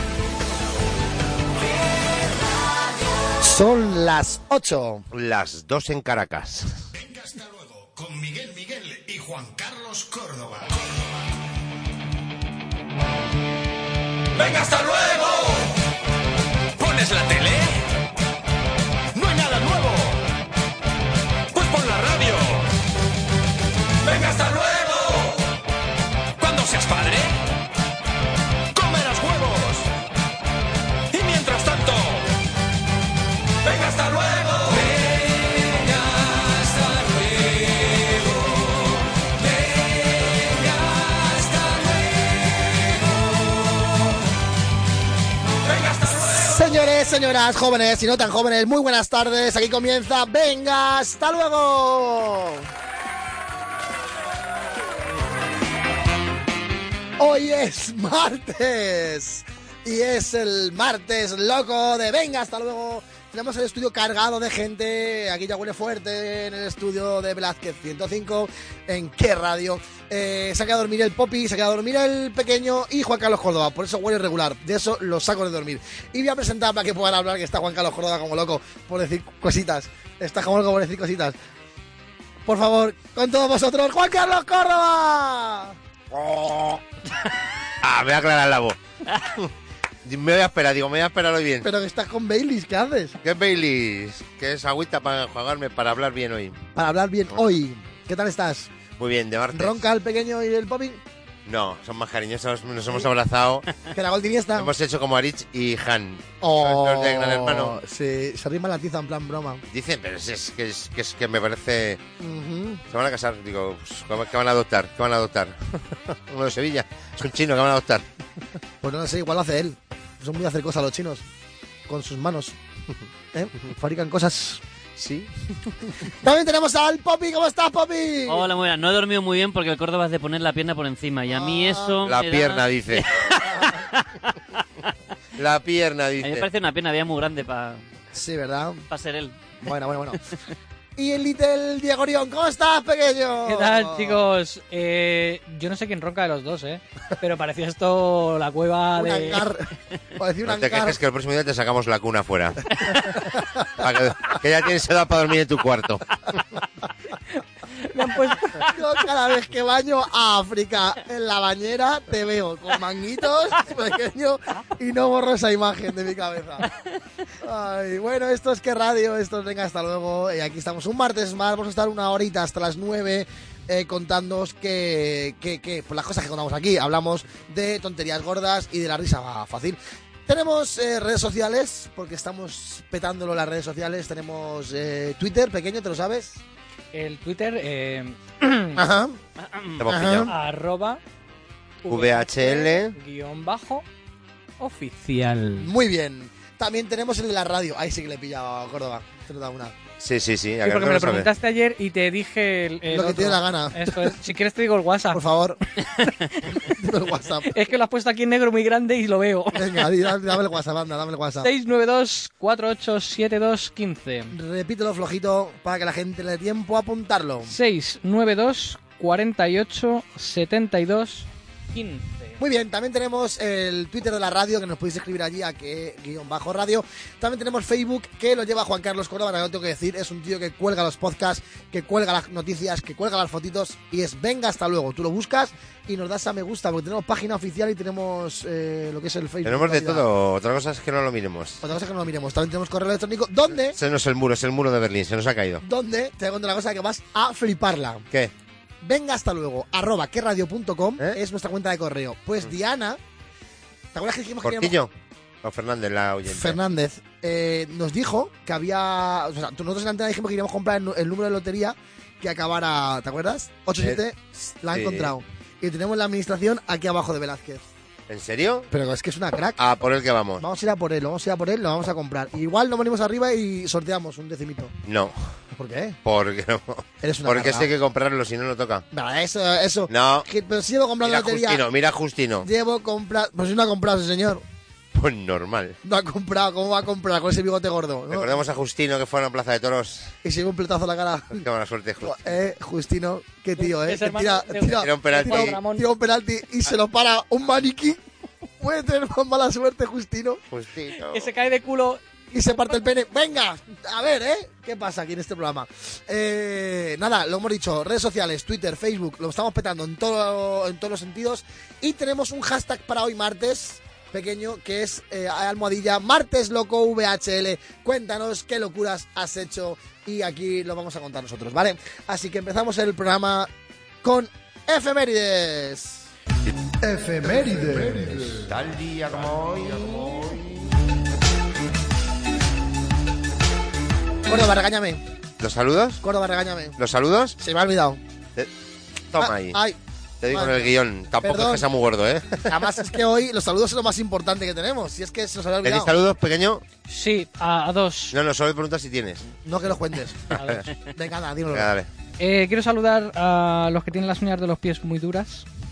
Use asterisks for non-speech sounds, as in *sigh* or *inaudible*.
Son las 8. Las dos en Caracas. Venga, hasta luego con Miguel Miguel y Juan Carlos Córdoba. Venga, hasta luego. ¿Pones la tele? No hay nada nuevo. Pues pon la radio. Venga, hasta luego. Cuando seas padre, comerás huevos. Y mientras tanto, venga, hasta luego. Venga, hasta luego. Venga, hasta luego. Venga, hasta luego. Señores, señoras, jóvenes y no tan jóvenes, muy buenas tardes. Aquí comienza. Venga, hasta luego. Hoy es *laughs* martes. Y es el martes loco de Venga, hasta luego. Tenemos el estudio cargado de gente. Aquí ya huele fuerte en el estudio de Velázquez 105. ¿En qué radio? Eh, se ha quedado a dormir el Poppy, se ha quedado a dormir el pequeño y Juan Carlos Córdoba. Por eso huele regular. De eso lo saco de dormir. Y voy a presentar para que puedan hablar que está Juan Carlos Córdoba como loco por decir cositas. Está como loco por decir cositas. Por favor, con todos vosotros, Juan Carlos Córdoba. Ah, me voy a aclarar la voz. Me voy a esperar, digo, me voy a esperar hoy bien. Pero que estás con Baileys, ¿qué haces? ¿Qué es Baileys? ¿Qué es agüita para enjuagarme, para hablar bien hoy? Para hablar bien hoy. ¿Qué tal estás? Muy bien, de martes. ¿Ronca el pequeño y el Poppy? No, son más cariñosos, nos hemos abrazado. ¿Que la gol Iniesta? Hemos hecho como Arich y Han. Oh, Los de Gran Hermano. Se, se arrima la tiza en plan broma. Dicen, pero es, es que, es, que es que me parece... Ujú. Se van a casar, digo, pues, ¿cómo- ¿qué van a adoptar? ¿Qué van a adoptar? *laughs* Uno de Sevilla, es un chino, ¿qué van a adoptar? Pues no lo sé, igual lo hace él. Son muy de hacer cosas los chinos. Con sus *laughs* manos. ¿Eh? Fabrican cosas. Sí. También tenemos al Poppy. ¿Cómo estás, Poppy? Hola, muy buenas. No he dormido muy bien porque el Córdoba es de poner la pierna por encima y a mí Ah. eso. La me da- *laughs* pierna, dice. La pierna, A mí me dice. parece una pierna bien muy grande para Sí, ¿verdad? ser él. Bueno, bueno, bueno. y el Little Diego Orión. ¿Cómo estás, pequeño? ¿Qué tal, chicos? Eh, yo no sé quién ronca de los dos, ¿eh? Pero parecía esto la cueva Un de... hangar. Por decir un No te hangar. quejes que el próximo día te sacamos la cuna fuera. Para que, que ya tienes edad para dormir en tu cuarto. Me han puesto... Yo cada vez que baño a África en la bañera te veo con manguitos pequeño y no borro esa imagen de mi cabeza. Ay, bueno, esto es que radio, esto es venga, hasta luego. Y aquí estamos un martes más, vamos a estar una horita hasta las nueve. eh, contándoos que, que, que, pues las cosas que contamos aquí. Hablamos de tonterías gordas y de la risa fácil. Tenemos eh, redes sociales, porque estamos petándolo las redes sociales. Tenemos eh, Twitter, pequeño, ¿te lo sabes? El Twitter, eh, Ajá. Te hemos Ajá. pillado. arroba... VHL. Guión bajo oficial. Muy bien. También tenemos el de la radio. Ahí sí que le he pillado a Córdoba. Te lo da una. Sí, sí, sí. a Sí, que porque no me lo sabe. preguntaste ayer y te dije... El, el lo que otro. te dé la gana. Eso es. Si quieres te digo el WhatsApp. Por favor. dame el WhatsApp. Es que lo has puesto aquí en negro muy grande y lo *laughs* veo. Venga, di- dame, dame el WhatsApp, anda, dame el WhatsApp. 692-487215. Repítelo flojito para que la gente le dé tiempo a apuntarlo. 692 48 72 15. Muy bien, también tenemos el Twitter de la radio, que nos podéis escribir allí a que guión bajo radio. También tenemos Facebook, que lo lleva Juan Carlos Córdoba, no lo tengo que decir, es un tío que cuelga los podcasts, que cuelga las noticias, que cuelga las fotitos, y es venga hasta luego. Tú lo buscas y nos das a me gusta, porque tenemos página oficial y tenemos eh, lo que es el Facebook. Tenemos de Navidad. todo. Otra cosa es que no lo miremos. Otra cosa es que no lo miremos. También tenemos correo electrónico, donde, Ese no es el muro, es el muro de Berlín. Se nos ha caído. donde te voy a contar una cosa que vas a fliparla. ¿Qué? Venga, hasta luego. Arroba queradio.com ¿Eh? Mm. es nuestra cuenta de correo. Pues Diana, ¿te acuerdas que dijimos que queríamos- ¿Cortillo? O Fernández, la oyente. Fernández eh, nos dijo que había. O sea, tú- nosotros en antena dijimos que queríamos comprar el, nu- el número de lotería que acabara. ¿Te acuerdas? 87 la ha Eh, sí. encontrado. Y tenemos la administración aquí abajo de Velázquez. ¿En serio? Pero es que es una crack. Ah, por el que vamos. Vamos a ir a por él, vamos a ir a por él, lo vamos a comprar. Igual nos venimos arriba y sorteamos un decimito. No. ¿Por qué? Porque, Eres una porque cabra. sí hay que comprarlo, si no, no toca. Vale, eso, eso. No. Que- pero si llevo comprando Mira lotería. Justino, mira Justino. Llevo comprando. Pues si no ha comprado ese señor. Pues normal. No ha comprado, ¿cómo va a comprar con ese bigote gordo? ¿no? Recordemos a Justino que fue a una plaza de toros. Pues Y se lleva un pelotazo a la cara. *laughs* Qué mala suerte, Justino. Eh, Justino, qué tío, eh. Es Que hermano tira, de- tira- Tira un penalti. tira un- tira un penalti y se lo para un maniquí. Puede tener más mala suerte, Justino. Justino. Que se cae de culo. Y se parte el pene. Venga, a ver, ¿eh? ¿Qué pasa aquí en este programa? Eh, nada, lo hemos dicho, redes sociales, Twitter, Facebook, lo estamos petando en, todo, en todos los sentidos. Y tenemos un hashtag para hoy martes, pequeño, que es eh, almohadilla martes loco VHL. Cuéntanos qué locuras has hecho y aquí lo vamos a contar nosotros, ¿vale? Así que empezamos el programa con efemérides. Tal día como hoy. Córdoba, regáñame. ¿Los saludos? Córdoba, regáñame. ¿Los saludos? Se me ha olvidado. Toma Ah, ahí. Ay, Te digo en madre. el guión. Tampoco es Perdón. que sea muy gordo, *laughs* ¿eh? Además es que hoy los saludos es lo más importante que tenemos. Y es que se nos había ¿Tenéis olvidado. saludos, pequeño? Sí, a, a dos. No, no, solo preguntas si tienes. No que los *laughs* cuentes. A dos. Venga, nada, dímelo. Venga, dale. Eh, quiero saludar a los que tienen las uñas de los pies muy duras.